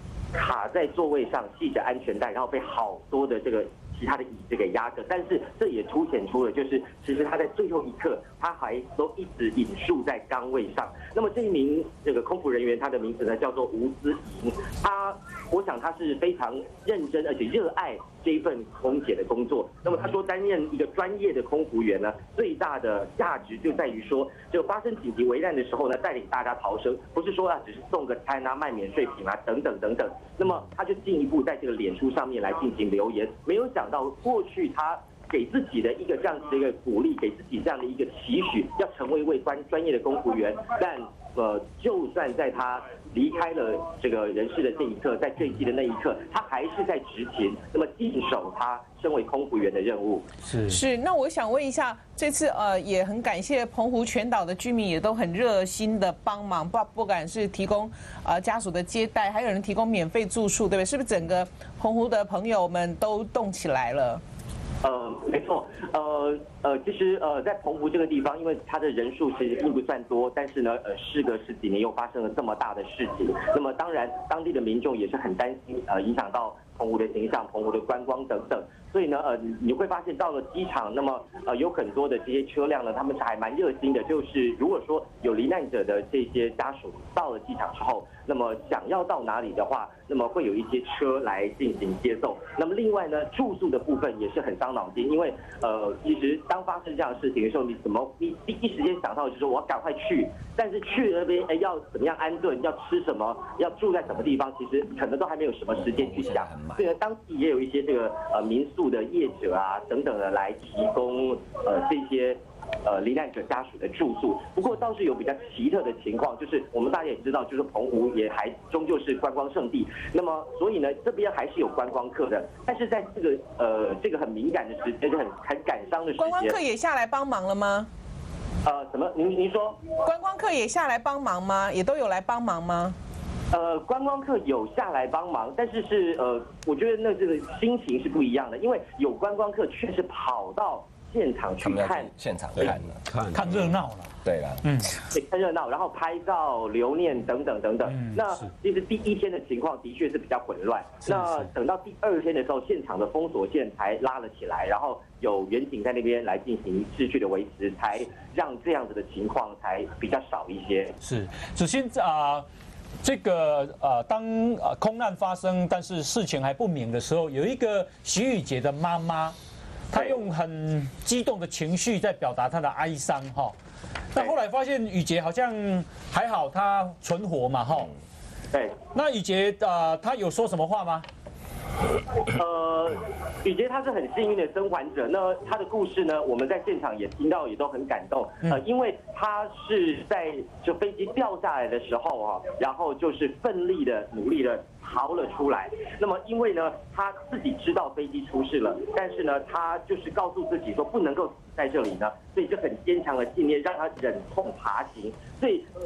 卡在座位上系着安全带，然后被好多的这个。其他的椅子给压着，但是这也凸显出了，就是其实他在最后一刻，他还都一直隐述在岗位上。那么这一名这个空服人员，他的名字呢叫做吴思莹，他我想他是非常认真而且热爱。这一份空姐的工作，那么他说担任一个专业的空服员呢，最大的价值就在于说，就发生紧急危难的时候呢，带领大家逃生，不是说啊只是送个餐啊、卖免税品啊等等等等。那么他就进一步在这个脸书上面来进行留言，没有想到过去他给自己的一个这样子的一个鼓励，给自己这样的一个期许，要成为一位专专业的空服员，但呃，就算在他。离开了这个人世的这一刻，在坠机的那一刻，他还是在执勤，那么尽守他身为空服员的任务。是是，那我想问一下，这次呃也很感谢澎湖全岛的居民也都很热心的帮忙，不不管是提供呃家属的接待，还有人提供免费住宿，对不对？是不是整个澎湖的朋友们都动起来了？呃，没错，呃呃，其实呃，在澎湖这个地方，因为它的人数其实并不算多，但是呢，呃，事隔十几年又发生了这么大的事情，那么当然当地的民众也是很担心，呃，影响到澎湖的形象、澎湖的观光等等。所以呢，呃，你会发现到了机场，那么呃有很多的这些车辆呢，他们是还蛮热心的。就是如果说有罹难者的这些家属到了机场之后，那么想要到哪里的话，那么会有一些车来进行接送。那么另外呢，住宿的部分也是很伤脑筋，因为呃，其实当发生这样的事情的时候，你怎么你第一时间想到就是我要赶快去，但是去那边哎要怎么样安顿，要吃什么，要住在什么地方，其实可能都还没有什么时间去想。所以呢，当地也有一些这个呃民宿。的业者啊等等的来提供呃这些呃罹难者家属的住宿，不过倒是有比较奇特的情况，就是我们大家也知道，就是澎湖也还终究是观光胜地，那么所以呢这边还是有观光客的，但是在这个呃这个很敏感的时间，很很感伤的时间，观光客也下来帮忙了吗？呃，什么？您您说观光客也下来帮忙吗？也都有来帮忙吗？呃，观光客有下来帮忙，但是是呃，我觉得那这个心情是不一样的，因为有观光客确实跑到现场去看，现场看了，看看热闹了。对了，嗯，对看热闹，然后拍照、留念等等等等。嗯那其实第一天的情况的确是比较混乱。那等到第二天的时候，现场的封锁线才拉了起来，然后有远景在那边来进行秩序的维持，才让这样子的情况才比较少一些。是，首先啊、这个呃，当呃空难发生，但是事情还不明的时候，有一个徐宇杰的妈妈，她对用很激动的情绪在表达他的哀伤哈。但后来发现雨杰好像还好，他存活嘛哈。对。那雨杰呃，他有说什么话吗？呃，雨杰他是很幸运的生还者。那他的故事呢，我们在现场也听到，也都很感动。呃，因为他是在就飞机掉下来的时候啊，然后就是奋力的努力的逃了出来。那么因为呢，他自己知道飞机出事了，但是呢，他就是告诉自己说不能够死在这里呢，所以就很坚强的信念，让他忍痛爬行。所以